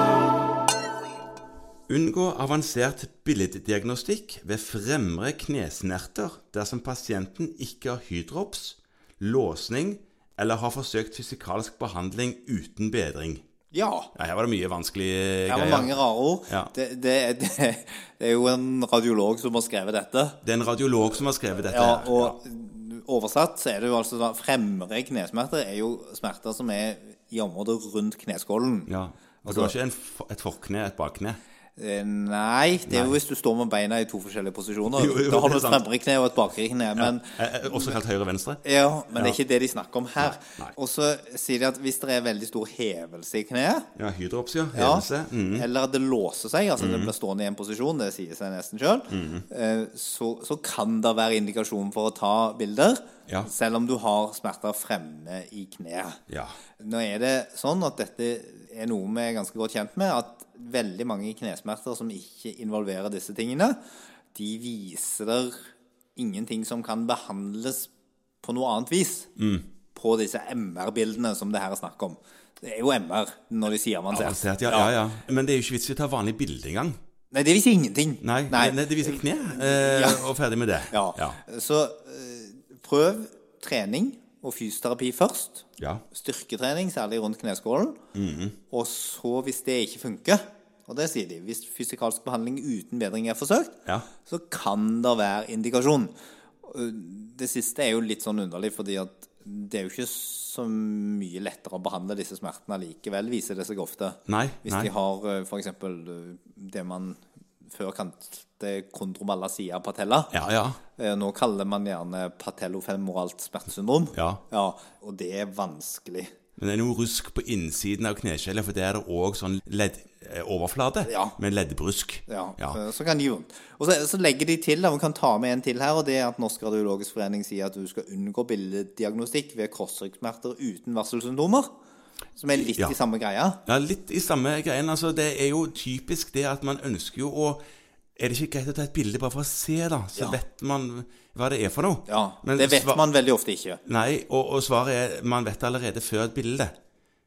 Unngå avansert billeddiagnostikk ved fremre knesnerter dersom pasienten ikke har hydrops, låsning eller har forsøkt fysikalsk behandling uten bedring. Ja. Ja, her var det mye vanskelige Her var greier. mange rare ord. Ja. Det, det, er- det, det er jo en radiolog som har skrevet dette. Det er en radiolog som har skrevet dette. Ja, her. og oversatt så er det jo altså da Fremre knesmerter er jo smerter som er i området rundt kneskålen. ja. Og du har ikke en, f- et forkne, et bakkne. Eh, Nei, det er jo hvis du står med beina i to forskjellige posisjoner. Jo, jo, da har det er du et sant. fremre kne og et bakre kne. Men Eh, eh, Også kalt høyre-venstre. Ja, men det er ikke det de snakker om her. Nei, nei. Og så sier de at hvis det er veldig stor hevelse i kneet, Ja, hydrops, ja. ja, Hevelse. Mm. eller at det låser seg, altså det blir stående i en posisjon, det sier seg nesten sjøl, Mm. så, så kan det være indikasjon for å ta bilder, Ja. selv om du har smerter fremme i kneet. Ja. Nå er det sånn at dette er noe vi er ganske godt kjent med, at veldig mange knesmerter som ikke involverer disse tingene, de viser der ingenting som kan behandles på noe annet vis Mm. på disse MR-bildene som det her er snakk om. Det er jo MR når de sier avansert. Avansert, ja, ja, ja. Men det er jo ikke vits i å ta vanlig bilde engang. Nei, det viser ingenting. Nei, nei, det viser kne, eh, og ferdig med det. Ja. Ja. Så eh, prøv trening og fysioterapi først. ja. styrketrening, særlig rundt kneskålen. Mhm. Og så, hvis det ikke funker, og det sier de, hvis fysikalsk behandling uten bedring er forsøkt, Ja. så kan det være indikasjon. Og Det siste er jo litt sånn underlig, fordi at det er jo ikke så mye lettere å behandle disse smertene likevel, viser det seg ofte. Nei, hvis nei. de har eh, f.eks. det man før kalte kondromalasia patella. Ja, ja. Eh, Nå kaller man gjerne patellofemoralt smertesyndrom. Ja. Og det er vanskelig. Men det er noe rusk på innsiden av kneskjellet, for der er det òg sånn leddoverflate Ja. med leddbrusk. Ja. Ja. eh, Så kan de gi vondt. Og så, så legger de til, da, vi kan ta med en til her, og det er at Norsk radiologisk forening sier at du skal unngå billeddiagnostikk ved korsryggsmerter uten varselsymptomer. Som er litt Ja. i samme greia. Ja, litt i samme greien. Altså, det er jo typisk det at man ønsker jo å Er det ikke greit å ta et bilde bare for å se, da? Så Ja. vet man hva det er for noe. Ja, Men Det vet sva- man veldig ofte ikke. Nei, og, og svaret er man vet allerede før et bilde.